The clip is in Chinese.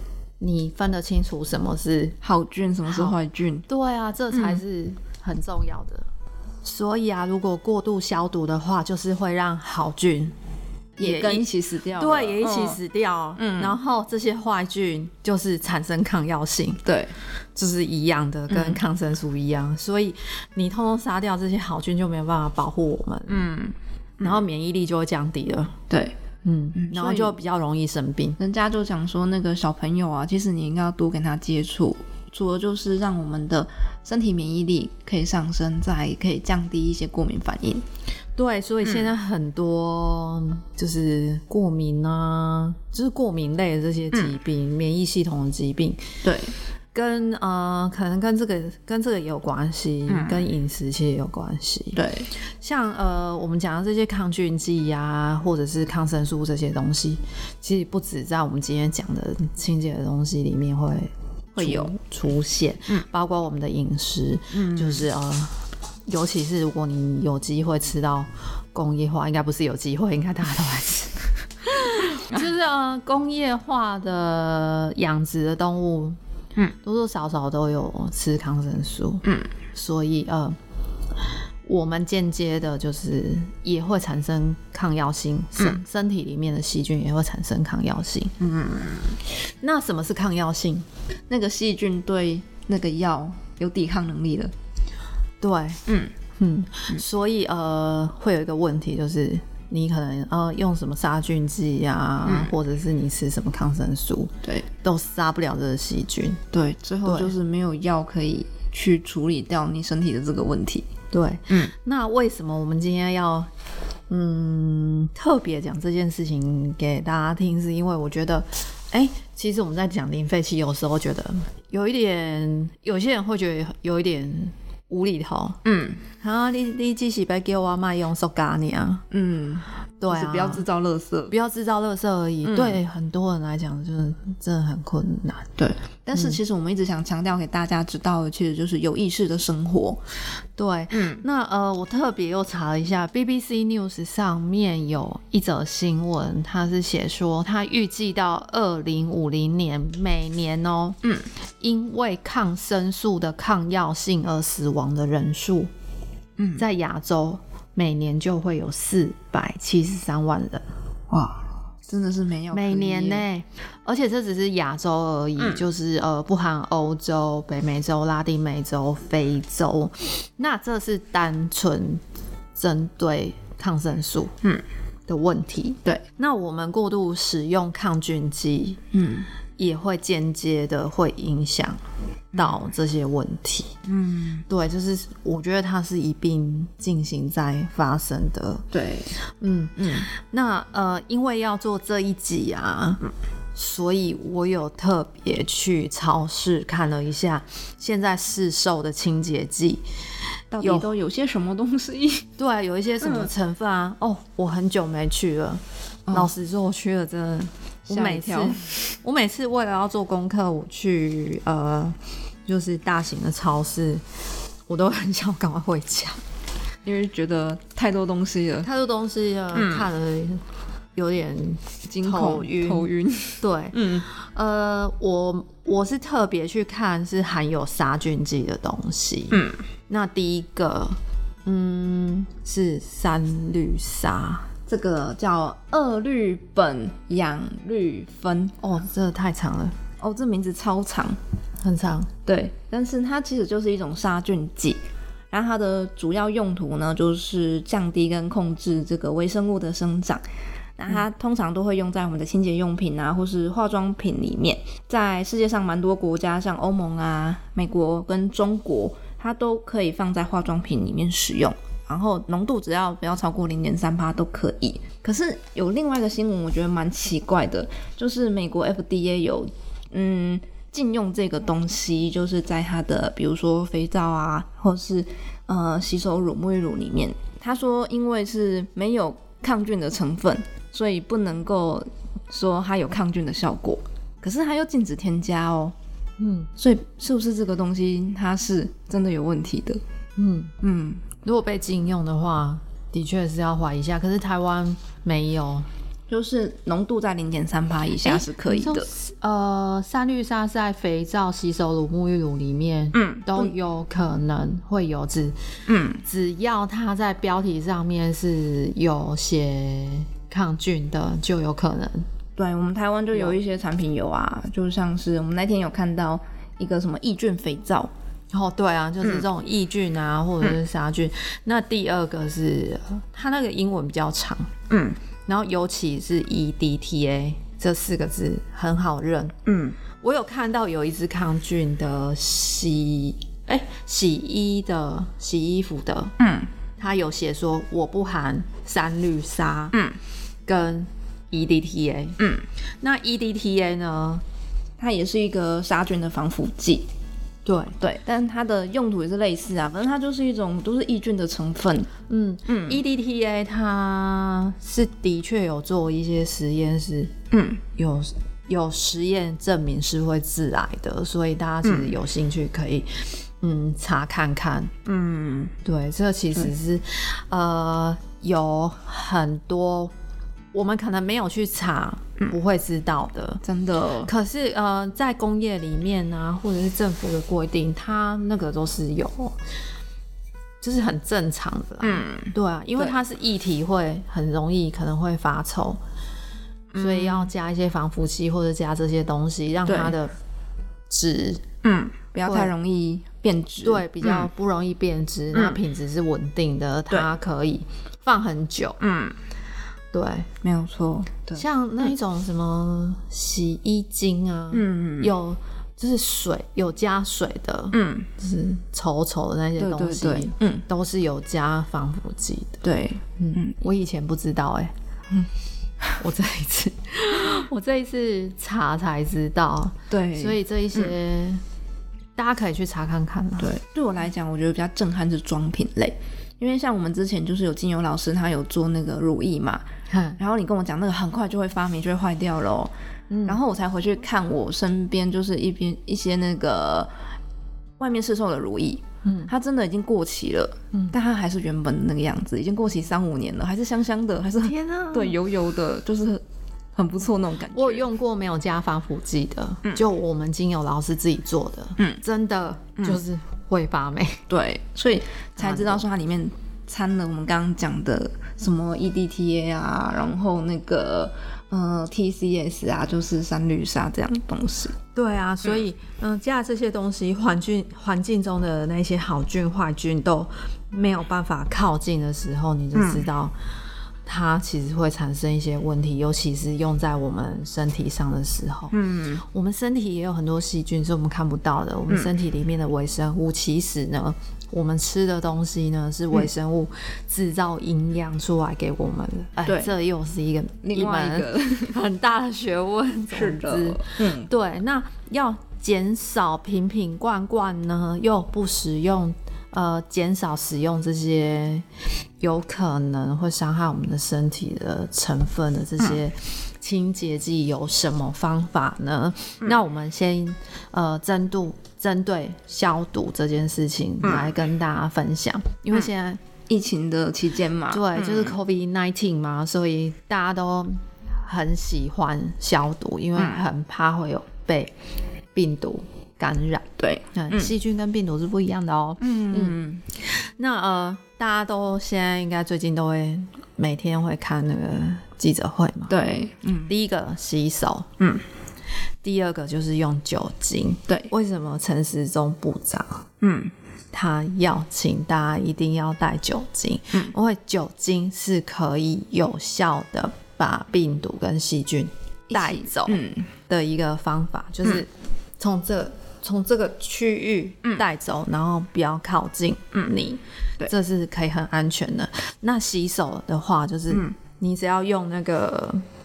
你分得清楚什么是好菌什么是坏菌？对啊，这才是很重要的。所以啊，如果过度消毒的话，就是会让好菌也跟一起死掉了，对也一起嗯，死掉，嗯然后这些坏菌就是产生抗药性，对，嗯就是一样的，跟抗生素一样。所以你通通杀掉这些好菌，就没有办法保护我们，嗯然后免疫力就会降低了，对，嗯，然后所以就比较容易生病。人家就讲说那个小朋友啊，其实你应该要多跟他接触，除了就是让我们的身体免疫力可以上升，再来也可以降低一些过敏反应。对，所以现在很多就是过敏啊，就是过敏类的这些疾病，免疫系统的疾病，对，跟呃，可能跟这个跟这个也有关系，跟饮食其实也有关系。对，像呃，我们讲的这些抗菌剂呀、或者是抗生素这些东西，其实不止在我们今天讲的清洁的东西里面会会有嗯出现，包括我们的饮食，就是呃，尤其是如果你有机会吃到工业化，应该不是有机会，应该大家都来 吃。就是呃，工业化的养殖的动物，嗯，多多少少都有吃抗生素，嗯，所以呃，我们间接的就是也会产生抗药性，身、嗯身体里面的细菌也会产生抗药性。嗯，那什么是抗药性？那个细菌对那个药有抵抗能力了。对，嗯嗯，所以呃，会有一个问题就是。你可能呃用什么杀菌剂呀、嗯或者是你吃什么抗生素，对都杀不了这个细菌。对，最后对就是没有药可以去处理掉你身体的这个问题。对，嗯，那为什么我们今天要嗯特别讲这件事情给大家听？是因为我觉得，哎、其实我们在讲零废弃，有时候觉得有一点，有些人会觉得有一点无厘头。嗯啊，你你只是被给我卖用塑胶你啊？嗯，对就是啊，不要嗯制造垃圾。不要制造垃圾而已。对很多人来讲，就是真的很困难。对，嗯但是其实我们一直想强调给大家知道的，其实就是有意识的生活。对，嗯，那呃，我特别又查了一下，BBC News 上面有一则新闻，它是写说，它预计到二零五零年每年哦、嗯，因为抗生素的抗药性而死亡的人数，嗯在亚洲每年就会有四百七十三万人，哇，真的是没有每年呢、而且这只是亚洲而已，嗯就是呃不含欧洲、北美洲、拉丁美洲、非洲，那这是单纯针对抗生素嗯的问题。对，那我们过度使用抗菌剂，嗯也会间接的会影响到这些问题。嗯，对，就是我觉得它是一并进行在发生的。对，嗯，嗯那呃，因为要做这一集啊，所以我有特别去超市看了一下现在市售的清洁剂，到有底都有些什么东西？对，啊有一些什么成分啊？哦，我很久没去了，老实说，我去了真的，哦我吓一每次跳 我每次为了要做功课，我去呃，就是大型的超市。我都很想赶快回家，因为觉得太多东西了，太多东西了，看了有点惊头恐晕头晕。对，嗯呃，我我是特别去看是含有杀菌剂的东西。嗯，那第一个，嗯，是三氯沙。这个叫二氯苯氧氯酚。哦，这个太长了，哦，这名字超长。很长。对，但是它其实就是一种杀菌剂。然后它的主要用途呢，就是降低跟控制这个微生物的生长。那它通常都会用在我们的清洁用品啊，或是化妆品里面。在世界上蛮多国家，像欧盟啊、美国跟中国，它都可以放在化妆品里面使用。然后浓度只要不要超过零点三八都可以。可是有另外一个新闻，我觉得蛮奇怪的，就是美国 FDA 有嗯禁用这个东西，就是在它的比如说肥皂啊，或是呃洗手乳、沐浴乳里面。他说，因为是没有抗菌的成分，所以不能够说它有抗菌的效果。可是它又禁止添加哦，嗯所以是不是这个东西它是真的有问题的？嗯，嗯，如果被禁用的话，的确是要怀疑一下。可是台湾没有，就是浓度在零点三八以下是可以的。呃，三氯沙是在肥皂、洗手乳、沐浴乳里面，嗯都有可能会有只嗯只要它在标题上面是有写抗菌的，就有可能。对我们台湾就有一些产品有啊，就像是我们那天有看到一个什么抑菌肥皂，哦，对啊，就是这种抑菌啊，或者是杀菌。那第二个是它那个英文比较长，嗯然后尤其是 E EDTA 这四个字很好认。嗯我有看到有一支抗菌的洗，哎、洗衣的洗衣服的，嗯它有写说我不含三氯沙，嗯，跟 E EDTA，嗯，那 E EDTA 呢？它也是一个杀菌的防腐剂，对，对，但它的用途也是类似啊，反正它就是一种都是抑菌的成分，嗯嗯，EDTA 它是的确有做一些实验是嗯有有实验证明是会致癌的，所以大家其实有兴趣可以嗯查看看。嗯，对，这其实是呃有很多我们可能没有去查，嗯不会知道的。真的，可是呃，在工业里面啊，或者是政府的规定，它那个都是有，就是很正常的啦。嗯，对啊，因为对它是液体，会很容易可能会发臭，所以要加一些防腐剂或者加这些东西，让嗯对它的值嗯，不要会太容易变质，嗯对比较不容易变质，那品质是稳定的，它可以放很久。嗯，对，没有错，对，像那一种什么洗衣精啊，嗯有就是水有加水的，嗯，就是稠稠的那些对东对西，对，嗯都是有加防腐剂的。对，嗯，我以前不知道哎、嗯 我这一次我这一次查才知道，对，嗯所以这一些、大家可以去查看看啦。对，对我来讲，我觉得比较震撼是妆品类，因为像我们之前就是有精油老师，他有做那个乳液嘛，哼，然后你跟我讲那个很快就会发霉，就会坏掉咯。然后我才回去看我身边就是一边一些那个外面市售的乳液，嗯，它真的已经过期了，嗯，但它还是原本的那个样子，已经过期三五年了，还是香香的，还是 天啊，对油油的，就是很不错那种感觉。我有用过没有加防腐剂的，就我们精油老师自己做的，嗯真的就是会发霉。对，所以才知道说它里面掺了我们刚刚讲的什么 E EDTA 啊，然后那个呃 TCS 啊，就是三氯沙这样的东西。对啊，所以嗯、加了这些东西，环境环境中的那些好菌坏菌都没有办法靠近的时候，你就嗯知道它其实会产生一些问题，尤其是用在我们身体上的时候。嗯，我们身体也有很多细菌是我们看不到的，我们身体里面的微生物，其实呢，我们吃的东西呢嗯是微生物制造营养出来给我们的。哎、对这又是一个另外一个门 很大的学问。是总之的，嗯，对，那要减少瓶瓶罐罐呢，又不使用，呃，减少使用这些有可能会伤害我们的身体的成分的这些清洁剂，有什么方法呢？那我们先呃，针对针对消毒这件事情来跟大家分享，因为现在。疫情的期间嘛，嗯对，就是 COVID nineteen 嘛，所以大家都很喜欢消毒，因为嗯很怕会有被病毒感染。对，嗯，细菌跟病毒是不一样的哦。嗯那呃，大家都现在应该最近都会每天会看那个记者会嘛。对，嗯第一个洗手，嗯，第二个就是用酒精。对，为什么陈时中部长嗯他要请大家一定要带酒精，嗯因为酒精是可以有效的把病毒跟细菌带走嗯的一个方法，就是从这从这个区域带走，然后不要靠近你，嗯对这是可以很安全的。那洗手的话，就是你只要用那个嗯